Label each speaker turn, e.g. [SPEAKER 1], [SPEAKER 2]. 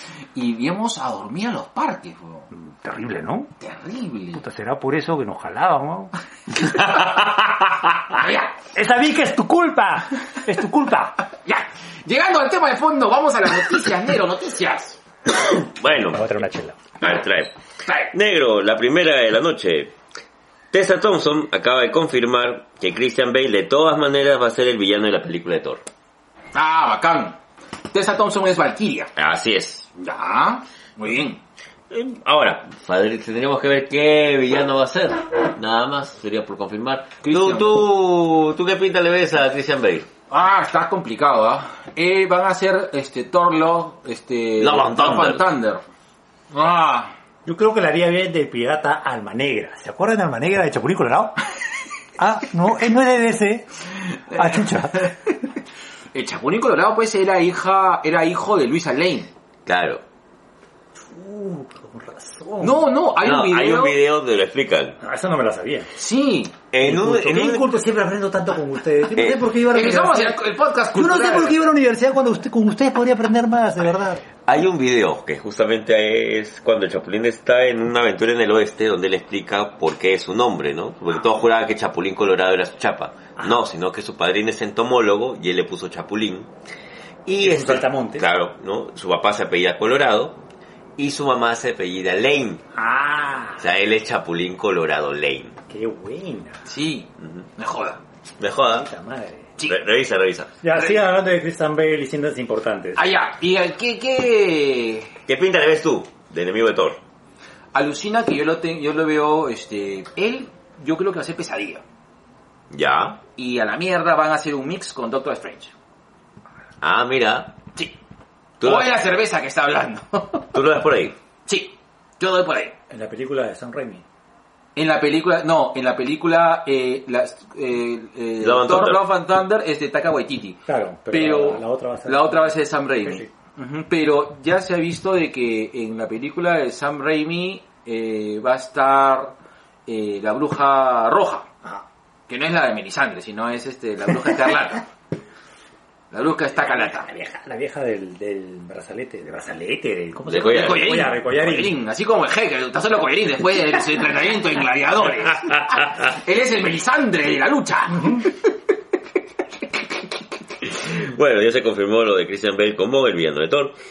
[SPEAKER 1] Y íbamos a dormir a los parques, weón.
[SPEAKER 2] Terrible, ¿no?
[SPEAKER 1] Terrible.
[SPEAKER 2] Puta, será por eso que nos jalaban, ¿no?
[SPEAKER 1] Ah, ya,
[SPEAKER 2] Esa Vic es tu culpa, es tu culpa.
[SPEAKER 1] ya. Llegando al tema de fondo, vamos a las noticias, Nero, noticias.
[SPEAKER 3] Bueno,
[SPEAKER 2] a traer una chela.
[SPEAKER 3] a ver, trae.
[SPEAKER 1] Trae.
[SPEAKER 3] Negro, la primera de la noche. Tessa Thompson acaba de confirmar que Christian Bale de todas maneras va a ser el villano de la película de Thor.
[SPEAKER 1] Ah, bacán. Tessa Thompson es Valkyria.
[SPEAKER 3] Así es.
[SPEAKER 1] Ya, muy bien.
[SPEAKER 3] Eh, Ahora, padre, tendríamos que ver qué villano va a ser. Nada más, sería por confirmar. ¿Tú,
[SPEAKER 1] Christian.
[SPEAKER 3] tú, ¿Tú qué pinta le ves a Christian Bale?
[SPEAKER 1] Ah, está complicado, ¿ah? Eh, van a ser, este, Torlo, este...
[SPEAKER 3] Love and
[SPEAKER 1] Love
[SPEAKER 3] Thunder.
[SPEAKER 1] Ah,
[SPEAKER 2] Yo creo que la haría bien de pirata Alma Negra. ¿Se acuerdan de Alma Negra de Chapulín Colorado? Ah, no, él no es de DC. Ah, chucha.
[SPEAKER 1] el Chapulín Colorado, pues, era hija, era hijo de Luisa Lane.
[SPEAKER 3] Claro.
[SPEAKER 2] Uh, con razón.
[SPEAKER 1] No, no, hay
[SPEAKER 3] No,
[SPEAKER 1] un video.
[SPEAKER 3] hay un video donde lo explican.
[SPEAKER 2] Ah, Eso no me lo sabía.
[SPEAKER 1] Sí.
[SPEAKER 3] En un, en un-
[SPEAKER 2] inculto siempre aprendo tanto con ustedes. Yo
[SPEAKER 3] Eh,
[SPEAKER 2] por qué iba
[SPEAKER 1] Empezamos el, el podcast
[SPEAKER 2] Yo no sé
[SPEAKER 1] cultural.
[SPEAKER 2] por qué iba a la universidad cuando usted, con ustedes podría aprender más, de verdad.
[SPEAKER 3] hay un video que justamente es cuando el Chapulín está en una aventura en el oeste donde él explica por qué es su nombre, ¿no? Porque todos juraban que Chapulín Colorado era su chapa. No, sino que su padrino es entomólogo y él le puso Chapulín. Y
[SPEAKER 2] Es un
[SPEAKER 3] este-
[SPEAKER 2] saltamontes.
[SPEAKER 3] Claro, ¿no? Su papá se apellida Colorado y su mamá se apellida Lane.
[SPEAKER 2] Ah,
[SPEAKER 3] O sea, él es Chapulín Colorado Lane.
[SPEAKER 2] qué buena.
[SPEAKER 1] Sí, me joda.
[SPEAKER 3] Me joda.
[SPEAKER 2] Puta madre.
[SPEAKER 1] Sí.
[SPEAKER 3] Re- revisa, revisa.
[SPEAKER 2] Ya, sigan hablando de Christian Bale y siéntanse importantes.
[SPEAKER 1] Allá, y al que, que
[SPEAKER 3] ¿Qué pinta le ves tú de enemigo de Thor?
[SPEAKER 1] alucina que yo lo, ten- yo lo veo, este, él, yo creo que va a ser pesadilla.
[SPEAKER 3] Ya.
[SPEAKER 1] Y a la mierda van a hacer un mix con Doctor Strange.
[SPEAKER 3] Ah, mira.
[SPEAKER 1] Sí.
[SPEAKER 3] ¿Tú
[SPEAKER 1] o
[SPEAKER 3] lo,
[SPEAKER 1] es la cerveza que está hablando.
[SPEAKER 3] tú lo ves por ahí.
[SPEAKER 1] sí, yo doy por ahí.
[SPEAKER 2] En la película de Sam Raimi.
[SPEAKER 1] En la película, no, en la película, eh, las- eh, eh,
[SPEAKER 3] Love and
[SPEAKER 1] Thor,
[SPEAKER 3] Thunder.
[SPEAKER 1] Love and Thunder es de Taka Waititi.
[SPEAKER 2] Claro,
[SPEAKER 1] pero,
[SPEAKER 2] la, la otra va a ser...
[SPEAKER 1] la otra va a ser Sam Raimi.
[SPEAKER 2] Sí.
[SPEAKER 1] Ujú, Pero ya se ha visto de que en la película de Sam Raimi eh, va a estar eh, la bruja roja,
[SPEAKER 2] Ajá.
[SPEAKER 1] que no es la de Melisandre, sino es este la bruja escarlata. la bruja está calata.
[SPEAKER 2] La vieja, la vieja del, del brazalete, de brazalete, del... ¿Cómo
[SPEAKER 3] De
[SPEAKER 2] se llama?
[SPEAKER 3] collar.
[SPEAKER 2] De collar, de collarín.
[SPEAKER 1] así como el jeque, está solo collarín después de su entrenamiento en gladiadores. Él es el Melisandre de la lucha.
[SPEAKER 3] Bueno, ya se confirmó lo de Christian Bale como el villano de Thor.